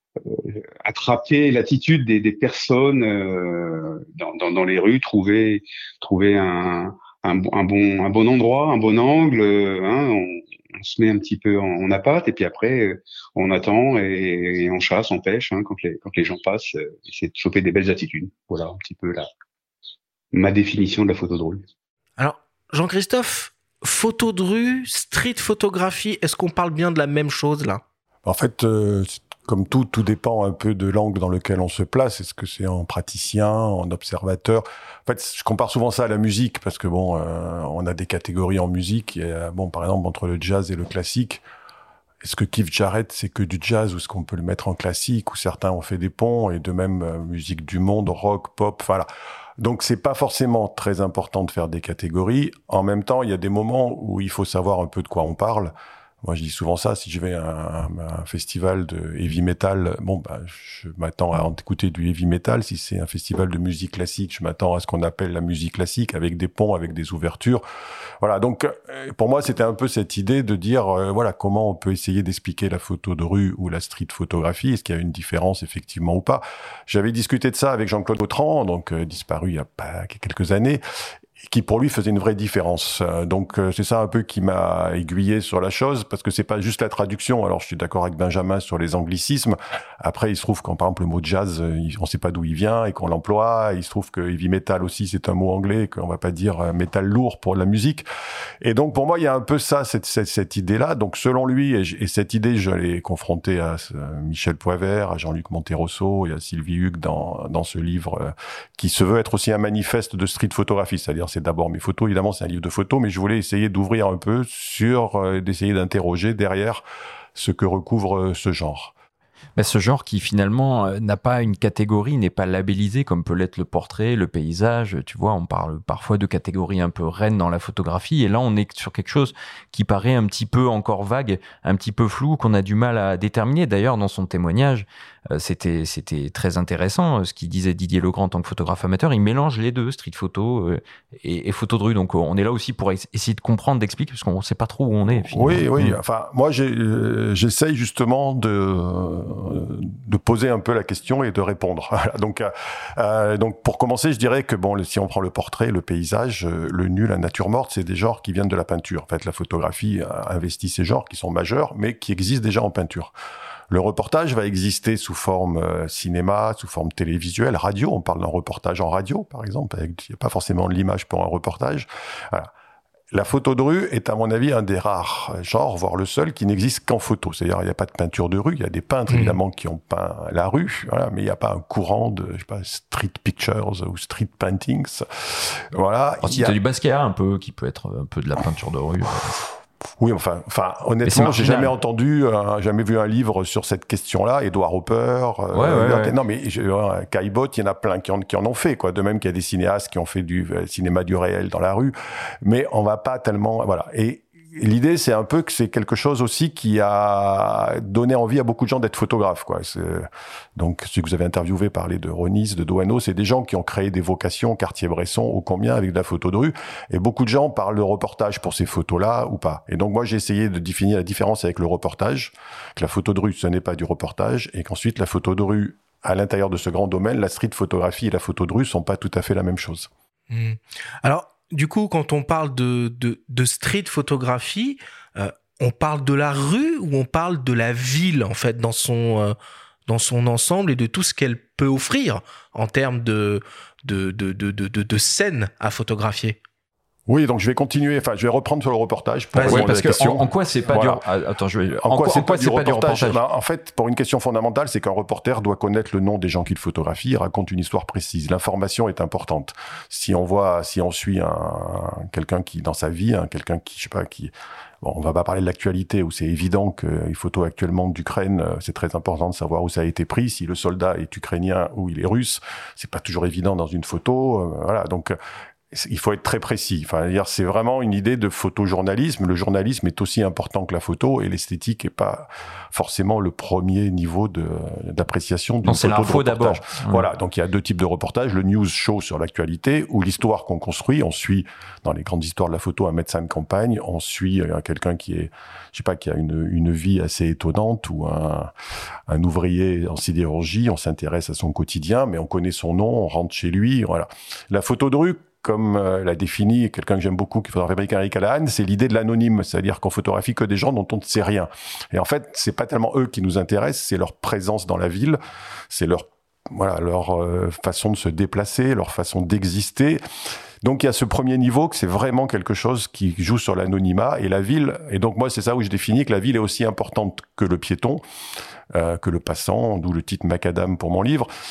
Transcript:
euh, attraper l'attitude des, des personnes euh, dans, dans, dans les rues, trouver trouver un un, un, bon un bon endroit, un bon angle. Hein, on, on se met un petit peu en, en appât et puis après euh, on attend et, et on chasse, on pêche hein, quand les quand les gens passent, euh, essayer de choper des belles attitudes. Voilà un petit peu la ma définition de la photo de rue. Alors Jean-Christophe, photo de rue, street photographie, est-ce qu'on parle bien de la même chose là? En fait, euh, comme tout, tout dépend un peu de l'angle dans lequel on se place. Est-ce que c'est en praticien, en observateur? En fait, je compare souvent ça à la musique parce que bon, euh, on a des catégories en musique. Bon, par exemple, entre le jazz et le classique. Est-ce que Keith Jarrett c'est que du jazz ou est-ce qu'on peut le mettre en classique ou certains ont fait des ponts et de même euh, musique du monde, rock, pop, voilà. Donc c'est pas forcément très important de faire des catégories. En même temps, il y a des moments où il faut savoir un peu de quoi on parle. Moi, je dis souvent ça. Si je vais à un, festival de heavy metal, bon, bah, je m'attends à écouter du heavy metal. Si c'est un festival de musique classique, je m'attends à ce qu'on appelle la musique classique, avec des ponts, avec des ouvertures. Voilà. Donc, euh, pour moi, c'était un peu cette idée de dire, euh, voilà, comment on peut essayer d'expliquer la photo de rue ou la street photographie. Est-ce qu'il y a une différence effectivement ou pas? J'avais discuté de ça avec Jean-Claude Autran, donc euh, disparu il y a pas quelques années, qui pour lui faisait une vraie différence. Donc c'est ça un peu qui m'a aiguillé sur la chose parce que c'est pas juste la traduction. Alors je suis d'accord avec Benjamin sur les anglicismes. Après il se trouve qu'en par exemple le mot jazz, on sait pas d'où il vient et qu'on l'emploie. Il se trouve que heavy metal aussi c'est un mot anglais qu'on va pas dire métal lourd pour la musique. Et donc pour moi il y a un peu ça cette, cette, idée là. Donc selon lui et, et cette idée je l'ai confrontée à Michel Poivert, à Jean-Luc Monterosso et à Sylvie Hugues dans dans ce livre qui se veut être aussi un manifeste de street photographie, c'est-à-dire c'est d'abord mes photos. Évidemment, c'est un livre de photos, mais je voulais essayer d'ouvrir un peu sur, euh, d'essayer d'interroger derrière ce que recouvre ce genre. Mais ce genre qui finalement n'a pas une catégorie, n'est pas labellisé comme peut l'être le portrait, le paysage. Tu vois, on parle parfois de catégories un peu reines dans la photographie, et là on est sur quelque chose qui paraît un petit peu encore vague, un petit peu flou, qu'on a du mal à déterminer. D'ailleurs, dans son témoignage, c'était c'était très intéressant ce qu'il disait Didier Legrand en tant que photographe amateur. Il mélange les deux, street photo et, et photo de rue. Donc on est là aussi pour essayer de comprendre, d'expliquer, parce qu'on ne sait pas trop où on est. Finalement. Oui, oui. Enfin, moi j'essaye justement de de poser un peu la question et de répondre. donc, euh, donc pour commencer, je dirais que bon, si on prend le portrait, le paysage, le nu, la nature morte, c'est des genres qui viennent de la peinture. En fait, la photographie investit ces genres qui sont majeurs, mais qui existent déjà en peinture. Le reportage va exister sous forme euh, cinéma, sous forme télévisuelle, radio. On parle d'un reportage en radio, par exemple. Il n'y a pas forcément de l'image pour un reportage. Voilà. La photo de rue est, à mon avis, un des rares genres, voire le seul, qui n'existe qu'en photo. C'est-à-dire, il n'y a pas de peinture de rue. Il y a des peintres, mmh. évidemment, qui ont peint la rue, voilà, mais il n'y a pas un courant de, je sais pas, street pictures ou street paintings. Voilà. Alors, il y a du Basquiat, un peu, qui peut être un peu de la peinture de rue. Oui, enfin, enfin, honnêtement, j'ai jamais entendu, euh, jamais vu un livre sur cette question-là. Edouard Hopper, euh, ouais, ouais, ouais. non, mais euh, Caillebotte, il y en a plein qui en, qui en ont fait, quoi. De même qu'il y a des cinéastes qui ont fait du euh, cinéma du réel dans la rue, mais on va pas tellement, voilà. Et l'idée, c'est un peu que c'est quelque chose aussi qui a donné envie à beaucoup de gens d'être photographes. Quoi. Donc, ceux que vous avez interviewé parler de Ronis, de Douaneau, c'est des gens qui ont créé des vocations, Cartier-Bresson, ou combien, avec de la photo de rue. Et beaucoup de gens parlent de reportage pour ces photos-là ou pas. Et donc, moi, j'ai essayé de définir la différence avec le reportage, que la photo de rue, ce n'est pas du reportage, et qu'ensuite, la photo de rue, à l'intérieur de ce grand domaine, la street photographie et la photo de rue sont pas tout à fait la même chose. Mmh. Alors, du coup, quand on parle de, de, street photographie, euh, on parle de la rue ou on parle de la ville, en fait, dans son, euh, dans son ensemble et de tout ce qu'elle peut offrir en termes de, de, de, de, de, de scènes à photographier? Oui, donc je vais continuer. Enfin, je vais reprendre sur le reportage pour répondre parce à la question. En, quoi c'est pas dur ah, Attends, je vais. En, quoi, c'est pas, du reportage, ben, En fait, pour une question fondamentale, c'est qu'un reporter doit connaître le nom des gens qu'il photographie, il raconte une histoire précise. L'information est importante. Si on voit, si on suit un quelqu'un qui dans sa vie, hein, quelqu'un qui, je sais pas, qui Bon, on va pas parler de l'actualité où c'est évident que les photos actuellement d'Ukraine, euh, c'est très important de savoir où ça a été pris. Si le soldat est ukrainien ou il est russe, c'est pas toujours évident dans une photo. Euh, voilà, donc il faut être très précis. Enfin, c'est vraiment une idée de photojournalisme. Le journalisme est aussi important que la photo et l'esthétique est pas forcément le premier niveau d'appréciation d'une photo. C'est l'info d'abord. Voilà. Donc il y a deux types de reportages le news show sur l'actualité ou l'histoire qu'on construit. On suit dans les grandes histoires de la photo un médecin de campagne. On suit euh, quelqu'un qui est, je sais pas, qui a une, une vie assez étonnante ou un, un ouvrier en sidérurgie. On s'intéresse à son quotidien, mais on connaît son nom. On rentre chez lui. Voilà. La photo de rue comme euh, l'a défini quelqu'un que j'aime beaucoup, qui photographe américain Eric Callahan, c'est l'idée de l'anonyme, c'est-à-dire qu'on photographie que des gens dont on ne sait rien. Et en fait, c'est pas tellement eux qui nous intéressent, c'est leur présence dans la ville, c'est leur voilà leur euh, façon de se déplacer, leur façon d'exister. Donc il y a ce premier niveau que c'est vraiment quelque chose qui joue sur l'anonymat et la ville. Et donc moi c'est ça où je définis que la ville est aussi importante que le piéton, euh, que le passant, d'où le titre Macadam pour mon livre